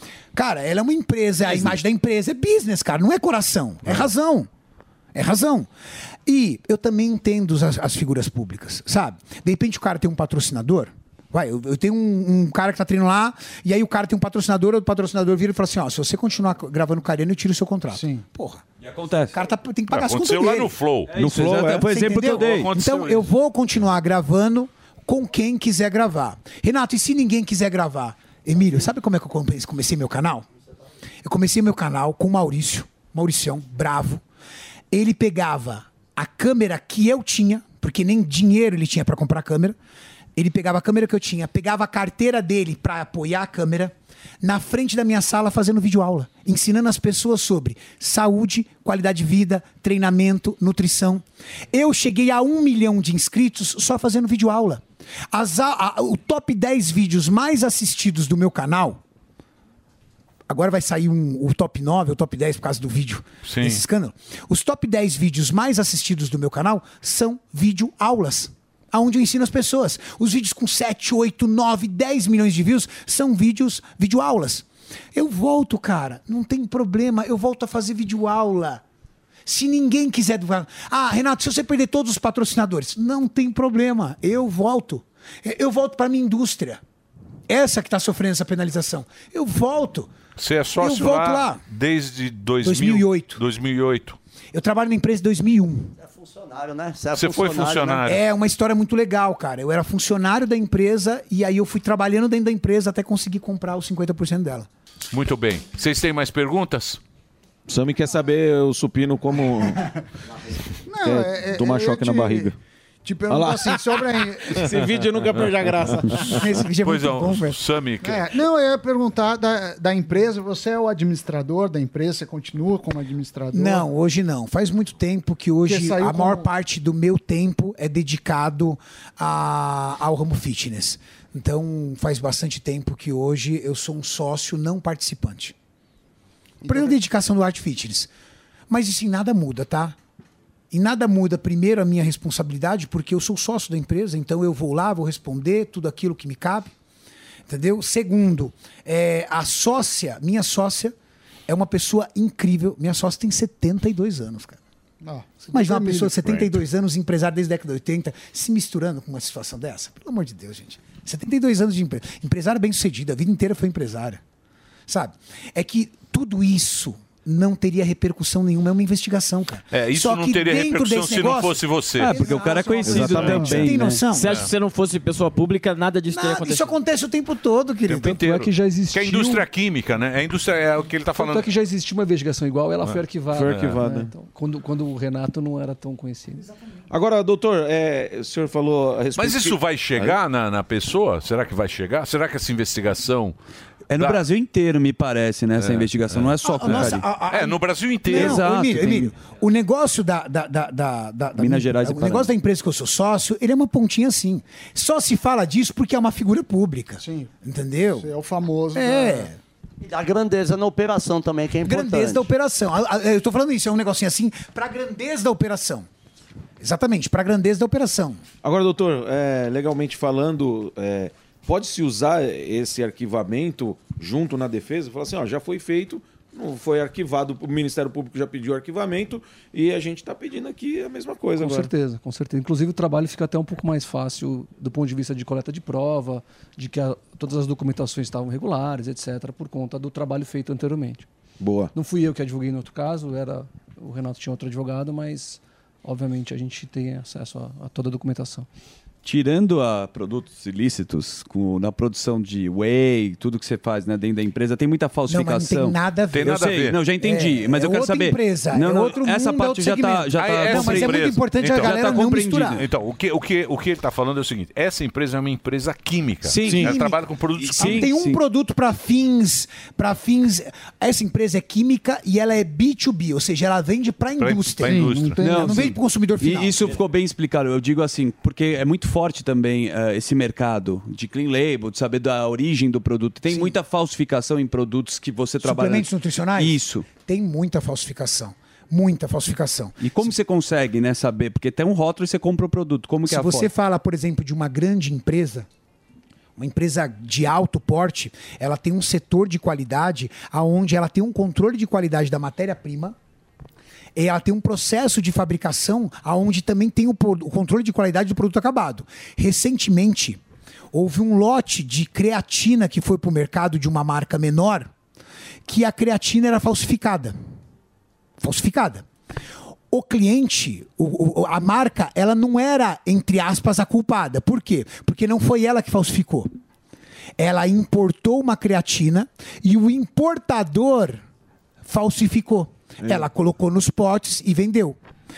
Cara, ela é uma empresa, a imagem da empresa é business, cara, não é coração, é razão. É razão. E eu também entendo as, as figuras públicas, sabe? De repente o cara tem um patrocinador. Vai, eu, eu tenho um, um cara que tá treinando lá, e aí o cara tem um patrocinador, o patrocinador vira e fala assim: ó, se você continuar co- gravando o Cariano, eu tiro o seu contrato. Sim. Porra. E acontece. O cara tá, tem que pagar as Aconteceu contas lá dele. no Flow. É isso, exatamente. Você entendeu? Aconteceu Então, eu vou continuar gravando com quem quiser gravar. Renato, e se ninguém quiser gravar? Emílio, sabe como é que eu come- comecei meu canal? Eu comecei meu canal com o Maurício, Mauricião, bravo. Ele pegava a câmera que eu tinha, porque nem dinheiro ele tinha para comprar a câmera. Ele pegava a câmera que eu tinha, pegava a carteira dele para apoiar a câmera, na frente da minha sala fazendo videoaula, ensinando as pessoas sobre saúde, qualidade de vida, treinamento, nutrição. Eu cheguei a um milhão de inscritos só fazendo videoaula. As a- a- o top 10 vídeos mais assistidos do meu canal Agora vai sair um- o top 9, o top 10 por causa do vídeo Sim. desse escândalo. Os top 10 vídeos mais assistidos do meu canal são vídeo aulas. Onde eu ensino as pessoas. Os vídeos com 7, 8, 9, 10 milhões de views são vídeos, videoaulas. Eu volto, cara. Não tem problema. Eu volto a fazer videoaula. Se ninguém quiser. Ah, Renato, se você perder todos os patrocinadores, não tem problema. Eu volto. Eu volto para minha indústria. Essa que está sofrendo essa penalização. Eu volto. Você é sócio Eu volto lá, lá. desde 2000, 2008. 2008. Eu trabalho na empresa em 2001. funcionário, né? é Você foi funcionário. É uma história muito legal, cara. Eu era funcionário da empresa e aí eu fui trabalhando dentro da empresa até conseguir comprar os 50% dela. Muito bem. Vocês têm mais perguntas? Sammy quer saber o supino como. Não, quer é- é- tomar eu choque na te- barriga. Te Olha pergunto lá. assim, sobre a... Esse vídeo nunca perde a graça. Esse vídeo é pois muito bom, o velho. Sami. É, não, eu ia perguntar da, da empresa. Você é o administrador da empresa? Você continua como administrador? Não, hoje não. Faz muito tempo que hoje Porque a saiu como- maior parte do meu tempo é dedicado a- ao ramo fitness. Então faz bastante tempo que hoje eu sou um sócio não participante. Plena dedicação do Art Fitness. Mas isso em nada muda, tá? E nada muda, primeiro, a minha responsabilidade, porque eu sou sócio da empresa, então eu vou lá, vou responder tudo aquilo que me cabe. Entendeu? Segundo, é, a sócia, minha sócia, é uma pessoa incrível. Minha sócia tem 72 anos, cara. Não, Mas uma pessoa tipo, de é. 72 anos, empresária desde a década de 80, se misturando com uma situação dessa? Pelo amor de Deus, gente. 72 anos de empresa. Empresária bem sucedida, a vida inteira foi empresária. Sabe? É que tudo isso não teria repercussão nenhuma. É uma investigação, cara. É, isso não teria dentro repercussão desse se não fosse você. É, porque o cara é conhecido Exatamente. também, Você tem né? noção? Você acha Se você não fosse pessoa pública, nada disso teria Nada, acontecido. isso acontece o tempo todo, querido. Tempo inteiro. que já existiu- Que é a indústria química, né? É, a indústria, é o que ele tá Tanto falando. é que já existiu uma investigação igual, ela É. foi arquivada. Ah. Foi arquivada. Então, quando, quando o Renato não era tão conhecido. Agora, doutor, é, o senhor falou a respeito. Mas isso vai chegar na, na pessoa? Será que vai chegar? Será que essa investigação. É no dá- Brasil inteiro, me parece, né? Essa É, investigação. Não é só com o Ah, nossa, Cari. a- É, no Brasil inteiro. Não, Exato, Emílio, tem- Emílio, o negócio da, da, da, da, da- da- Minas Gerais e o Paraná. negócio da empresa que eu sou sócio, ele é uma pontinha assim. Só se fala disso porque é uma figura pública. Sim. Entendeu? Você é o famoso. É. né? E da grandeza na operação também, que é importante. Grandeza da operação. A- a- Eu tô falando isso, é um negocinho assim, pra grandeza da operação. Exatamente, pra grandeza da operação. Agora, doutor, é, legalmente falando, é, pode-se usar esse arquivamento junto na defesa? Falar assim, ó, já foi feito, não foi arquivado, o Ministério Público já pediu arquivamento e a gente está pedindo aqui a mesma coisa Com agora. certeza, com certeza. Inclusive o trabalho fica até um pouco mais fácil do ponto de vista de coleta de prova, de que a- todas as documentações estavam regulares, etc., por conta do trabalho feito anteriormente. Boa. Não fui eu que advoguei no outro caso, era o Renato tinha outro advogado, mas obviamente a gente tem acesso a, a toda a documentação. Tirando a produtos ilícitos, com, na produção de whey, tudo que você faz né, dentro da empresa, tem muita não falsificação. tem nada a ver. Tem Eu nada a sei, ver. Não, já entendi, É, mas é eu quero outra saber. empresa, não, é não, outro essa mundo, é parte outro já está segmento. já Ah, tá é, não, mas é muito importante a já galera tá não compreendido. misturar. Então, o que, o, que, o que ele está falando é o seguinte: essa empresa é uma empresa química. Sim. Sim. Ela trabalha com produtos Ela químicos. tem um produto para fins, para fins. Essa empresa é química e ela é B2B, ou seja, ela vende para Pra- indústria. pra indústria. Não, tem- ela não sim. vende para consumidor final. E isso ficou bem explicado. Eu digo assim, porque é muito forte também eh, esse mercado de clean label, de saber da origem do produto. Tem muita falsificação em produtos que você trabalha. Suplementos nutricionais? Isso. Tem muita falsificação, muita falsificação. E como você consegue, né, saber? Porque tem um rótulo e você compra o produto. Como que Se é a você foto? fala, por exemplo, de uma grande empresa, uma empresa de alto porte, ela tem um setor de qualidade aonde ela tem um controle de qualidade da matéria-prima. E ela tem um processo de fabricação aonde também tem o, pro- o controle de qualidade do produto acabado. Recentemente, houve um lote de creatina que foi para o mercado de uma marca menor, que a creatina era falsificada. Falsificada o cliente, o- o- a marca, ela não era, entre aspas, a culpada. Por quê? Porque não foi ela que falsificou. Ela importou uma creatina e o importador falsificou. Ela colocou nos potes e vendeu.